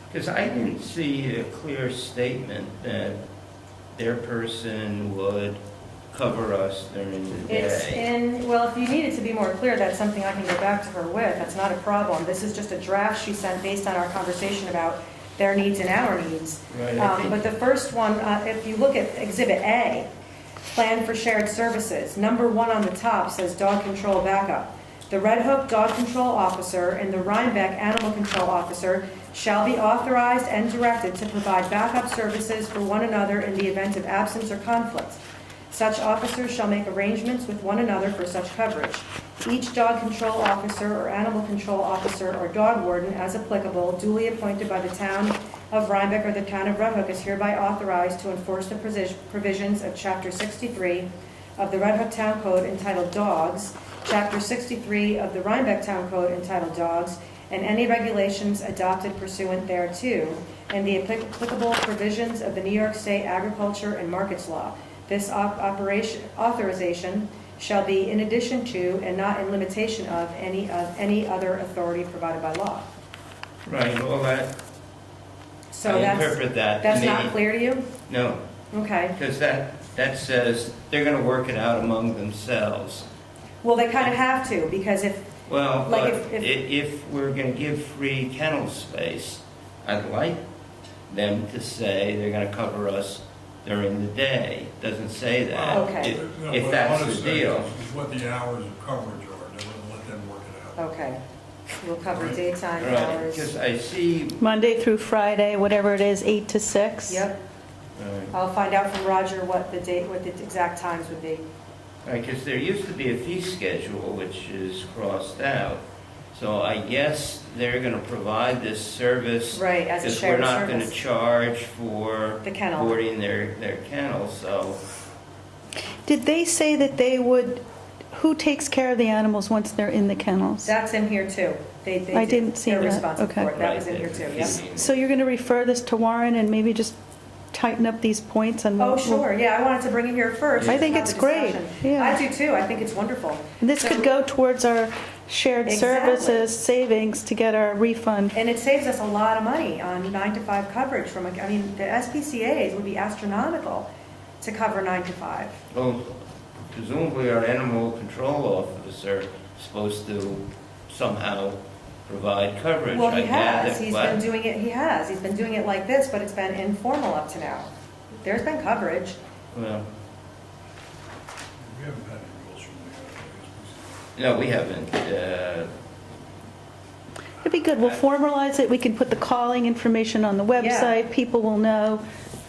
Because I didn't see a clear statement that their person would cover us during the It's day. in, well, if you need it to be more clear, that's something I can go back to her with, that's not a problem. This is just a draft she sent based on our conversation about their needs and our needs. Right, I Um, But think, the first one, uh, if you look at Exhibit A, Plan for Shared Services, number one on the top says dog control backup. The Red Hook Dog Control Officer and the Rhinebeck Animal Control Officer shall be authorized and directed to provide backup services for one another in the event of absence or conflict. Such officers shall make arrangements with one another for such coverage. Each dog control officer or animal control officer or dog warden, as applicable, duly appointed by the town of Rhinebeck or the town of Red Hook is hereby authorized to enforce the provis- provisions of Chapter 63 of the Red Hook Town Code entitled Dogs, Chapter 63 of the Rhinebeck Town Code entitled Dogs, and any regulations adopted pursuant thereto, and the applicable provisions of the New York State Agriculture and Markets Law. This op- operation, authorization shall be in addition to and not in limitation of any of any other authority provided by law. right, all that, So I that's, interpret that. to that's not mean- clear to you? No, Okay. because that, that says they're going to work it out among themselves. Well, they kind of have to, because if, Well, Like but if- i- if we're going to give free kennel space, I'd like them to say they're going to cover us during the day. Doesn't say that. Oh, Okay. If- No, If what I wanna that's the say deal. Is is what the hours of coverage are, they wouldn't let them work it out. okay, we'll cover daytime Right, hours. because I see, Monday through Friday, whatever it is, 8 to 6? Yep, right, I'll find out from Roger what the date, what the exact times would be. because there used to be a fee schedule which is crossed out. So I guess they're going to provide this service. Right, as a Because we're shared not going to service. charge for The kennel. boarding their, their kennel, so. Did they say that they would, who takes care of the animals once they're in the kennels? That's in here too. They, they. I do- didn't see They're that. responsible Okay. for it. That was right, in here there's too, a fee yep. meeting. So you're going to refer this to Warren and maybe just tighten up these points and... Oh, we'll- sure, yeah, I wanted to bring him here first. I think just to it's have the great, discussion. yeah. I do too, I think it's wonderful. This could go towards our shared Exactly. services savings to get our refund. And it saves us a lot of money on nine to five coverage from, a- I mean, the SPCA's would be astronomical to cover nine to five. Well, presumably our animal control officer is supposed to somehow provide coverage. Well, he I gather, has, he's but- been doing it, he has, he's been doing it like this, but it's been informal up to now. There's been coverage. Well, We haven't had any rules from the no, we haven't, uh, It'd be good, we'll formalize it, we can put the calling information on the website, people will know.